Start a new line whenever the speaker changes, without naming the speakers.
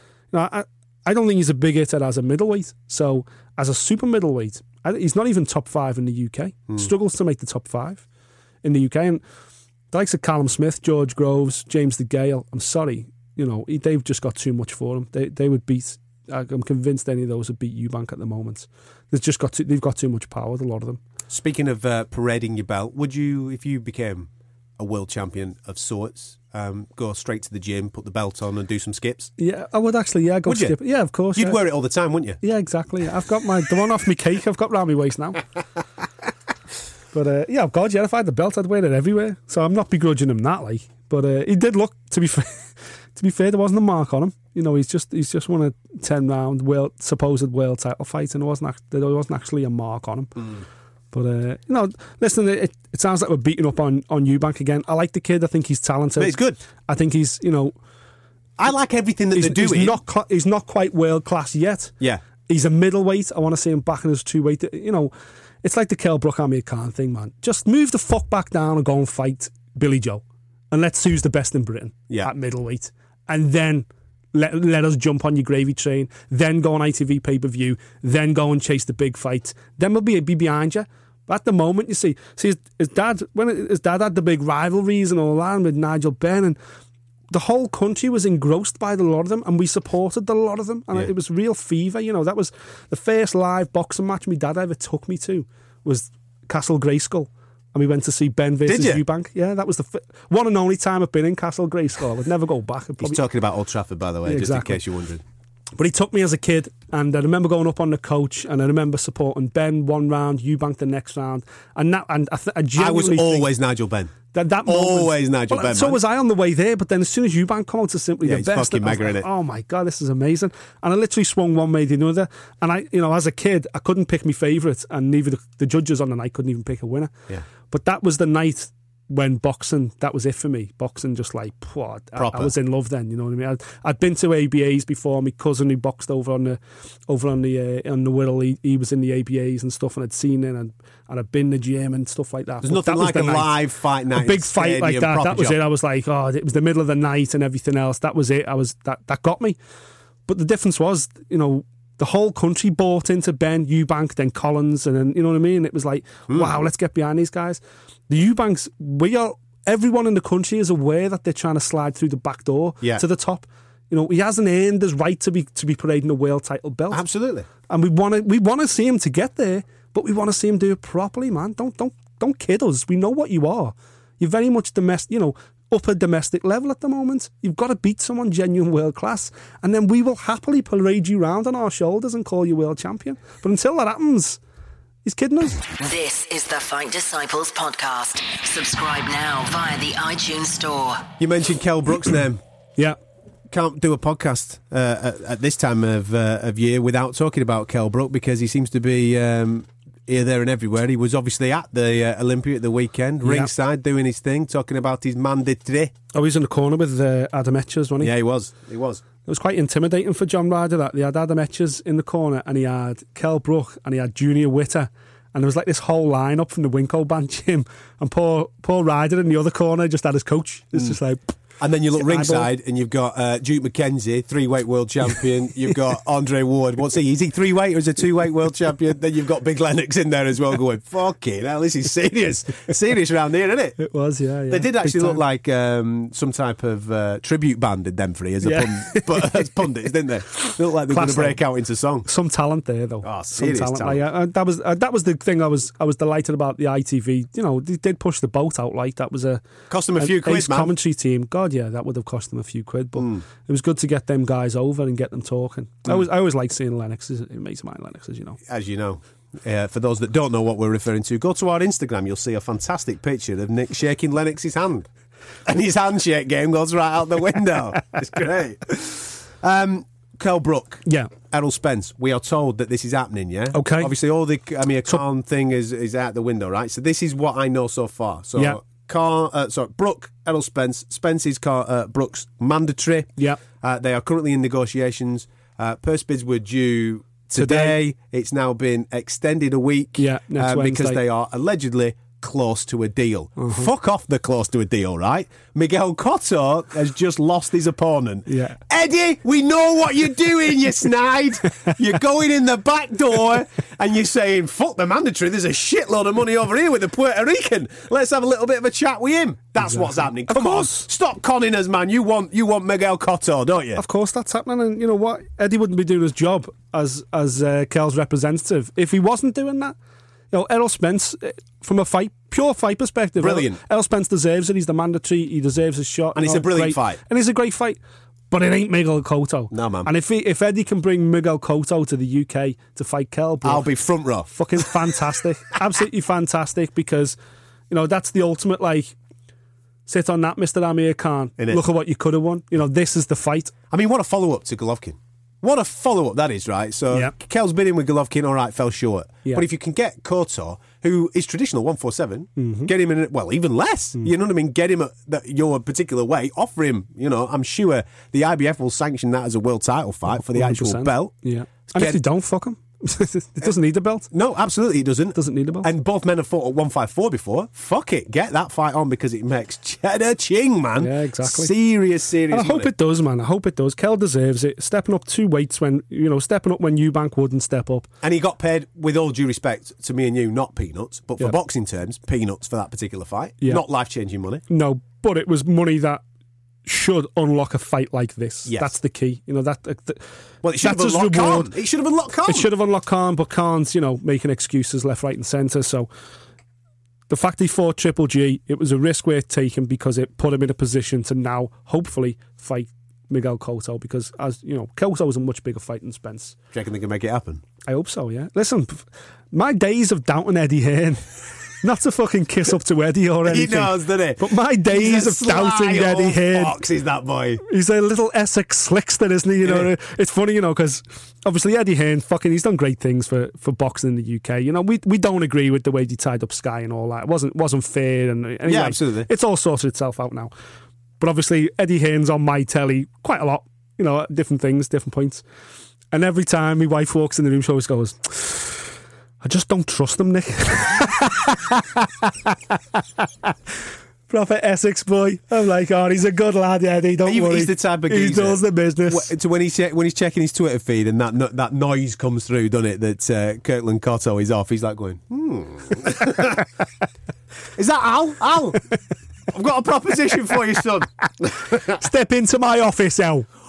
No, I, I don't think he's a big hitter as a middleweight. So as a super middleweight, I, he's not even top five in the UK. Mm. Struggles to make the top five in the UK. And the likes of Callum Smith, George Groves, James DeGale. I'm sorry, you know they've just got too much for them. They they would beat. I'm convinced any of those would beat Eubank at the moment. They've just got too, they've got too much power. A lot of them.
Speaking of uh, parading your belt, would you, if you became a world champion of sorts, um, go straight to the gym, put the belt on, and do some skips?
Yeah, I would actually. Yeah, go
Would you?
Yeah, of course.
You'd
yeah.
wear it all the time, wouldn't you?
Yeah, exactly. I've got my the one off my cake. I've got round my waist now. but uh, yeah, God, yeah, if I had the belt, I'd wear it everywhere. So I'm not begrudging him that, like. But uh, he did look to be fair. to be fair, there wasn't a mark on him. You know, he's just he's just won a ten round world supposed world title fight, and there wasn't there wasn't actually a mark on him. But uh, you know, listen, it, it sounds like we're beating up on on Eubank again. I like the kid. I think he's talented.
But he's good.
I think he's you know
I like everything that
he's,
they're doing.
he's not cl- he's not quite world class yet.
Yeah.
He's a middleweight. I want to see him back in his two weight. You know, it's like the Kell Brook Amir Khan thing, man. Just move the fuck back down and go and fight Billy Joe. And let's see who's the best in Britain
Yeah.
at middleweight. And then let, let us jump on your gravy train. Then go on ITV pay per view. Then go and chase the big fight. Then we'll be, be behind you. At the moment, you see, see his, his dad when his dad had the big rivalries and all that and with Nigel Benn and the whole country was engrossed by the lot of them, and we supported the lot of them, and
Yeah.
it was real fever. You know, that was the first live boxing match my dad ever took me to was Castle Grayskull, and we went to see Benn versus? Eubank. Yeah, that was the f- one and only time I've been in Castle Grayskull. I'd never go back. I'd
He's talking about Old Trafford, by the way,
Yeah,
just
exactly.
in case you're wondering.
But he took me as a kid, and I remember going up on the coach, and I remember supporting Benn one round, Eubank the next round, and that, and I, th- I
I was always Nigel Benn.
that, that moment,
Always Nigel
Well,
Benn,
So
man.
was I on the way there, but then as soon as Eubank come out to simply
Yeah,
the best,
fucking mega,
like, oh my god, this is amazing! And I literally swung one way to the other. And I, you know, as a kid, I couldn't pick my favourite, and neither the, the judges on the night couldn't even pick a winner.
Yeah.
But that was the night when boxing, that was it for me. Boxing just like, what? I, I was in love then. You know what I mean? I'd, I'd been to ABAs before. My cousin who boxed over on the, over on the uh, on the Whittle, he, he was in the ABAs and stuff, and I'd seen it, and and I'd been to the gym and stuff like that.
There's
But
nothing
that
like a
night
live fight night.
a big fight like that. That was it. I was like, oh, it was the middle of the night and everything else. That was it. I was that that got me. But the difference was, you know, the whole country bought into Benn Eubank, then Collins, and then you know what I mean. It was like,
Hmm.
wow, let's get behind these guys. The Eubanks, we are. Everyone in the country is aware that they're trying to slide through the back door
Yeah.
to the top. You know, he hasn't earned his right to be to be parading a world title belt
Absolutely.
and we want to we want to see him to get there, but we want to see him do it properly, man. Don't don't don't kid us. We know what you are. You're very much domestic, you know, upper domestic level at the moment. You've got to beat someone genuine world class, and then we will happily parade you round on our shoulders and call you world champion. But until that happens, he's kidding us.
This is the Fight Disciples podcast. Subscribe now via the iTunes Store.
You mentioned Kel Brook's name.
Yeah.
Can't do a podcast uh, at, at this time of uh, of year without talking about Kel Brook because he seems to be um, here, there, and everywhere. He was obviously at the uh, Olympia at the weekend,
Yeah.
ringside, doing his thing, talking about his mandatory.
Oh, he's in the corner with uh, Adam Etches, wasn't he?
Yeah, he was. He was.
It was quite intimidating for John Ryder that they had Adam Etches in the corner and he had Kel Brook and he had Junior Witter. And there was like this whole lineup from the Wincobank gym. And poor poor Ryder in the other corner just had his coach. It's hmm. just like,
And then you look ringside and you've got uh, Duke McKenzie, three weight world champion. You've got Andre Ward. What's he? Is he three weight or is he two weight world champion? Then you've got Big Lennox in there as well going, fucking hell, this is serious. serious round here, isn't it?
It was, yeah. yeah.
They did
Big
actually look
time.
like um, some type of uh, tribute band in them three as a
Yeah.
pun- but as pundits, didn't they? They looked like they were going to break out into song.
some talent there though.
Oh,
some talent.
talent.
Uh, that was uh, that was the thing I was I was delighted about the ITV. You know, they did push the boat out like that was a
Cost them a
an
few quid, man.
Commentary team. God, yeah, that would have cost them a few quid, but it was good to get them guys over and get them talking. I always I always like seeing Lennox. It makes mine Lennox, as you know.
as you know. Uh, for those that don't know what we're referring to, go to our Instagram. You'll see a fantastic picture of Nick shaking Lennox's hand, and his handshake game goes right out the window. it's great. Um, Kel Brook,
Yeah.
Errol Spence. We are told that this is happening. Yeah.
Okay.
Obviously, all the I mean, a Khan thing is is out the window, right? So this is what I know so far. So
Yeah.
Khan, uh, sorry, Brook, Errol Spence, Spence is Car, uh, Brooks mandatory.
Yeah.
Uh, they are currently in negotiations. Uh, purse bids were due today.
Today.
It's now been extended a week.
Yeah,
uh, because
Wednesday.
they are allegedly close to a deal.
Uh-huh.
Fuck off the close to a deal, right? Miguel Cotto has just lost his opponent.
Yeah.
Eddie, we know what you're doing, you snide. You're going in the back door and you're saying, fuck the mandatory, there's a shitload of money over here with the Puerto Rican. Let's have a little bit of a chat with him. That's what's happening.
Of
Come on.
course.
Stop conning us, man. You want you want Miguel Cotto, don't you?
Of course, that's happening, and you know what? Eddie wouldn't be doing his job as as uh, Kel's representative if he wasn't doing that. Know, Errol Spence, uh, from a fight, pure fight perspective,
Brilliant.
Errol, Errol Spence deserves it. He's the mandatory. He deserves his shot.
And it's
know,
a brilliant
great-
fight.
And it's a great fight. But it ain't Miguel Cotto.
No, man.
And if he, if Eddie can bring Miguel Cotto to the UK to fight Kel, Brook,
I'll be front row.
fucking fantastic. Absolutely fantastic because, you know, that's the ultimate, like, sit on that, Mr. Amir Khan. Look at what you could have won. You know, this is the fight.
I mean, what a follow up to Golovkin. What a follow up that is, right? So. Kel's been in with Golovkin, all right, fell short.
Yeah.
But if you can get Cotto, who is traditional 147,
Mm-hmm.
get him in, well, even less. You know what I mean? Get him at your particular weight, offer him, you know, I'm sure the IBF will sanction that as a world title fight for the actual
100%.
belt.
Yeah. And
Get-
if they don't, fuck him. it doesn't need a belt.
No, absolutely, it doesn't.
Doesn't need a belt.
And both men have fought at 154 before. Fuck it, get that fight on because it makes cheddar ching, man.
Yeah, exactly.
Serious, serious.
And I hope
money.
it does, man. I hope it does. Kel deserves it. Stepping up two weights when, you know, stepping up when Eubank wouldn't step up.
And he got paid, with all due respect to me and you, not peanuts, but for
Yeah.
boxing terms, peanuts for that particular fight.
Yeah.
Not life changing money.
No, but it was money that should unlock a fight like this.
Yes.
That's the key. You know, that. Uh, th-
Well, it should
that's
have unlocked
reward.
Khan. It should have unlocked Khan.
It should have unlocked Khan, but Khan's, you know, making excuses left, right, and centre. So the fact he fought Triple G, it was a risk worth taking because it put him in a position to now hopefully fight Miguel Cotto. Because as you know, Cotto was a much bigger fight than Spence.
Do you reckon they can make it happen?
I hope so. Yeah. Listen, my days of doubting Eddie Hearn. Not to fucking kiss up to Eddie or anything.
He knows, doesn't he?
But my days of doubting Eddie Hearn.
Fox is that boy.
He's a little Essex slickster, isn't he? You know,
Yeah.
it's funny, you know, because obviously Eddie Hearn, fucking, he's done great things for, for boxing in the UK. You know, we we don't agree with the way he tied up Sky and all that. It wasn't wasn't fair, and anyway,
Yeah, absolutely.
It's all sorted itself out now. But obviously, Eddie Hearn's on my telly quite a lot. You know, different things, different points, and every time my wife walks in the room, she always goes. I just don't trust him, Nick. Proper Essex boy. I'm like, oh, he's a good lad, Eddie. Don't
He-
worry.
he's the type of
He does the business.
So when he's when he's checking his Twitter feed and that that noise comes through, doesn't it? That uh, Kirkland Cotto is off. He's like going, hmm. is that Al? Al, I've got a proposition for you, son.
Step into my office, Al.